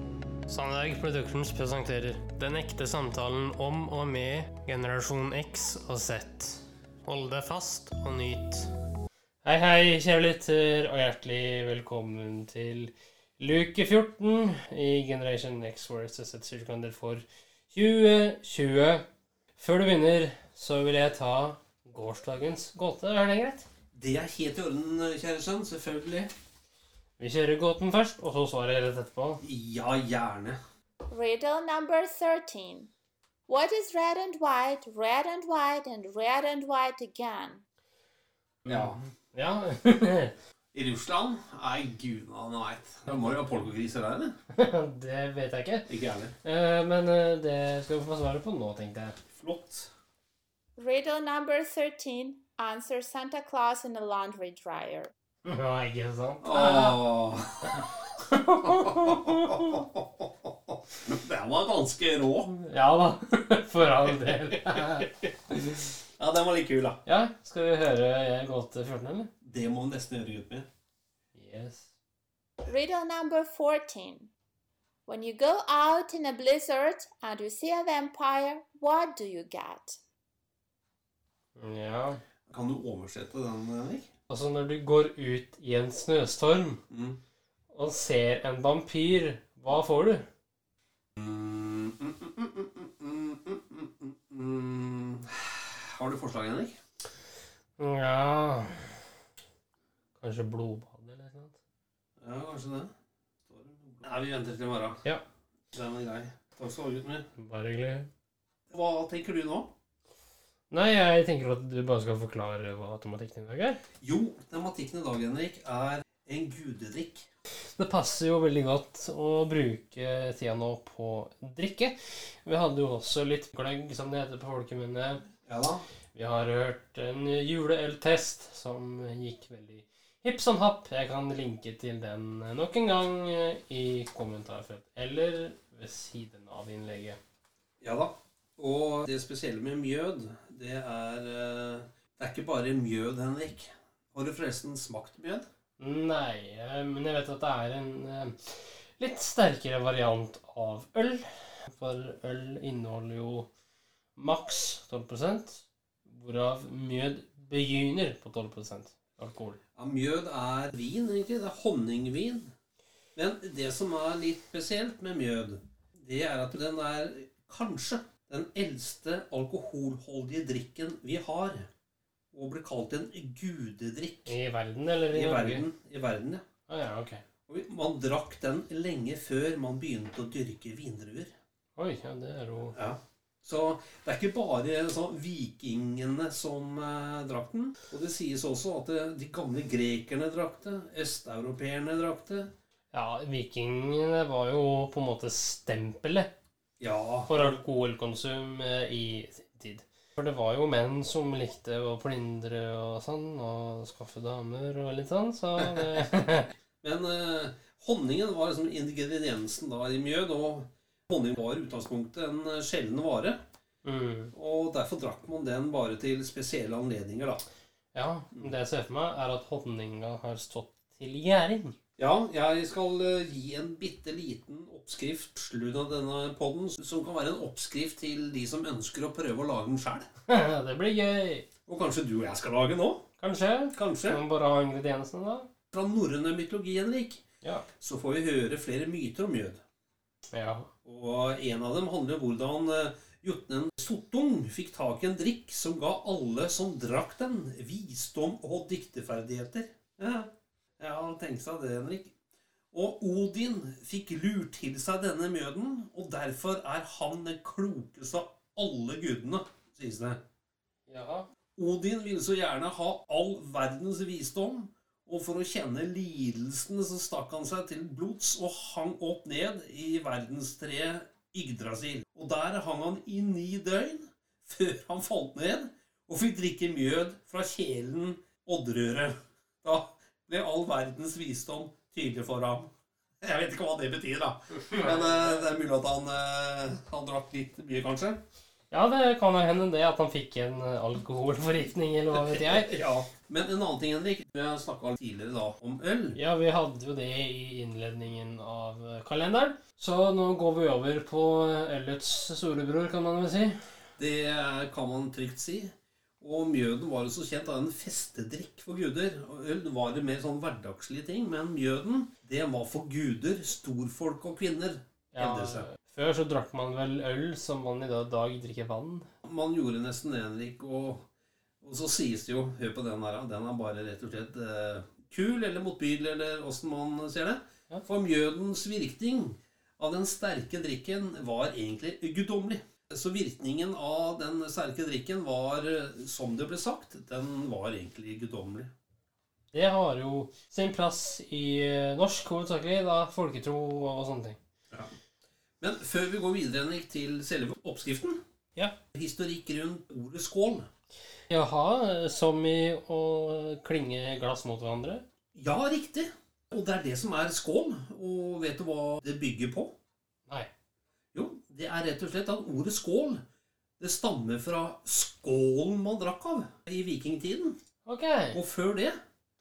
Sandberg Productions presenterer Den ekte samtalen om og med generasjon X og Z. Hold deg fast og nyt. Hei, hei, kjære lytter, og hjertelig velkommen til luke 14 i Generation X versus Z Circulander for 2020. Før du begynner, så vil jeg ta gårsdagens gåte. Er det greit? Det er helt i orden, kjære sønn. Selvfølgelig. Vi kjører gåten først, og så svaret rett etterpå. Ja, gjerne. Riddle number 13. What is red and white, red and white, and red and white again? Ja. Ja. Mm. I Russland? Nei, gudene han veit. Det må jo ha polkogriser der, eller? det vet jeg ikke. Ikke gjerne. Eh, Men eh, det skal vi få svaret på nå, tenkte jeg. Flott. Riddle number 13. Answer Santa Claus in a laundry dryer. Ja, ikke sant? Åh. Den var ganske rå. Ja da. For all del. Ja, den var litt kul, da. Ja, skal vi høre gåte 14, eh, eller? Det må vi nesten gjøre, gutten min. Yes. Riddle number 14. When you go out in a blizzard and you see a vampire, what do you get? Ja. Kan du oversette den, Henrik? Altså, når du går ut i en snøstorm Mm. og ser en vampyr, hva får du? Mm, mm, mm, mm, mm, mm, mm, mm, mm, mm. Har du forslag, Henrik? Ja Kanskje blodbad eller noe sånt? Ja, kanskje det. Nei, vi venter til i morgen. Ja. Den er grei. Takk skal du ha, gutten min. Bare hyggelig. Hva tenker du nå? Nei, jeg tenker at du bare skal forklare hva automatikken i dag er. Jo, tematikken i dag, Henrik, er en gudedrikk. Det passer jo veldig godt å bruke tida nå på drikke. Vi hadde jo også litt gløgg, som det heter på folkemunne. Ja da. Vi har hørt en juleøltest som gikk veldig hipp som happ. Jeg kan linke til den nok en gang i kommentarfelt eller ved siden av innlegget. Ja da. Og det spesielle med mjød, det er eh, Det er ikke bare mjød, Henrik. Har du forresten smakt mjød? Nei, eh, men jeg vet at det er en eh, litt sterkere variant av øl. For øl inneholder jo maks 12 hvorav mjød begynner på 12 alkohol. Ja, mjød er vin, egentlig. Det er honningvin. Men det som er litt spesielt med mjød, det er at den er kanskje den eldste alkoholholdige drikken vi har. Og blir kalt en gudedrikk I verden, eller i, i Norge? verden. I verden ja. Ah, ja, ok. Og man drakk den lenge før man begynte å dyrke vindruer. Oi, ja, det er jo Ja. Så det er ikke bare sånn vikingene som eh, drakk den. Og det sies også at eh, de gamle grekerne drakk det. Østeuropeerne drakk det. Ja, vikingene var jo på en måte stempelet Ja. for alkoholkonsum eh, i sin tid. For det var jo menn som likte å plyndre og sånn, og skaffe damer og litt sånn, så det Men eh, honningen var liksom ingrediensen da i mjød. Og honning var i utgangspunktet en eh, sjelden vare. Mm. Og derfor drakk man den bare til spesielle anledninger, da. Ja, men det jeg ser for meg, er at honninga har stått til gjæring. Ja, jeg skal eh, gi en bitte liten oppskrift slutt av denne podden, som kan være en oppskrift til de som ønsker å prøve å lage den sjøl. det blir gøy. Og kanskje du og jeg skal lage nå? Kanskje. Kanskje. Skal man bare ha ingrediensene, da? Fra norrøn mytologi, Henrik, Ja. så får vi høre flere myter om mjød. ja. Og en av dem handler om hvordan eh, jotnen Sottung fikk tak i en drikk som ga alle som drakk den, visdom og dikteferdigheter. Ja, ja tenk seg det, Henrik. Og Odin fikk lurt til seg denne mjøden, og derfor er han den klokeste av alle gudene, sies det. Ja. Odin ville så gjerne ha all verdens visdom, og for å kjenne lidelsene så stakk han seg til blods og hang opp ned i verdenstreet Yggdrasil. Og der hang han i ni døgn før han falt ned og fikk drikke mjød fra kjelen Odderøret. Da ble all verdens visdom tydelig for ham. Jeg vet ikke hva det betyr, da. Men eh, det er mulig at han, eh, han drakk litt mye, kanskje. Ja, det kan jo hende det at han fikk en eh, alkoholforgiftning, eller hva vet jeg. Ja. Men en annen ting, Henrik. Vi har snakka tidligere da om øl. Ja, vi hadde jo det i innledningen av eh, kalenderen. Så nå går vi over på eh, ølets storebror, kan man vel si. Det kan man trygt si. Og mjøden var jo så kjent av en festedrikk for guder. Og Øl var det mer sånn hverdagslige ting, men mjøden, det var for guder, storfolk og kvinner. Ja, Hendelse. før så drakk man vel øl som man i dag- dag drikker vann. Man gjorde nesten det, Henrik, og, og så sies det jo Hør på den her, da. den er bare rett og slett eh, kul eller motbydelig, eller åssen man ser det. Ja. For mjødens virkning av den sterke drikken var egentlig guddommelig. Så virkningen av den sterke drikken var, eh, som det ble sagt, den var egentlig guddommelig. Det har jo sin plass i eh, norsk hovedsakelig, da folketro og sånne ting. Men før vi går videre, Henrik, til selve oppskriften Ja. Historikk rundt ordet skål. Jaha, som i å klinge glass mot hverandre? Ja, riktig. Og det er det som er skål. Og vet du hva det bygger på? Nei. Jo, det er rett og slett at ordet skål det stammer fra skålen man drakk av i vikingtiden. Ok. Og før det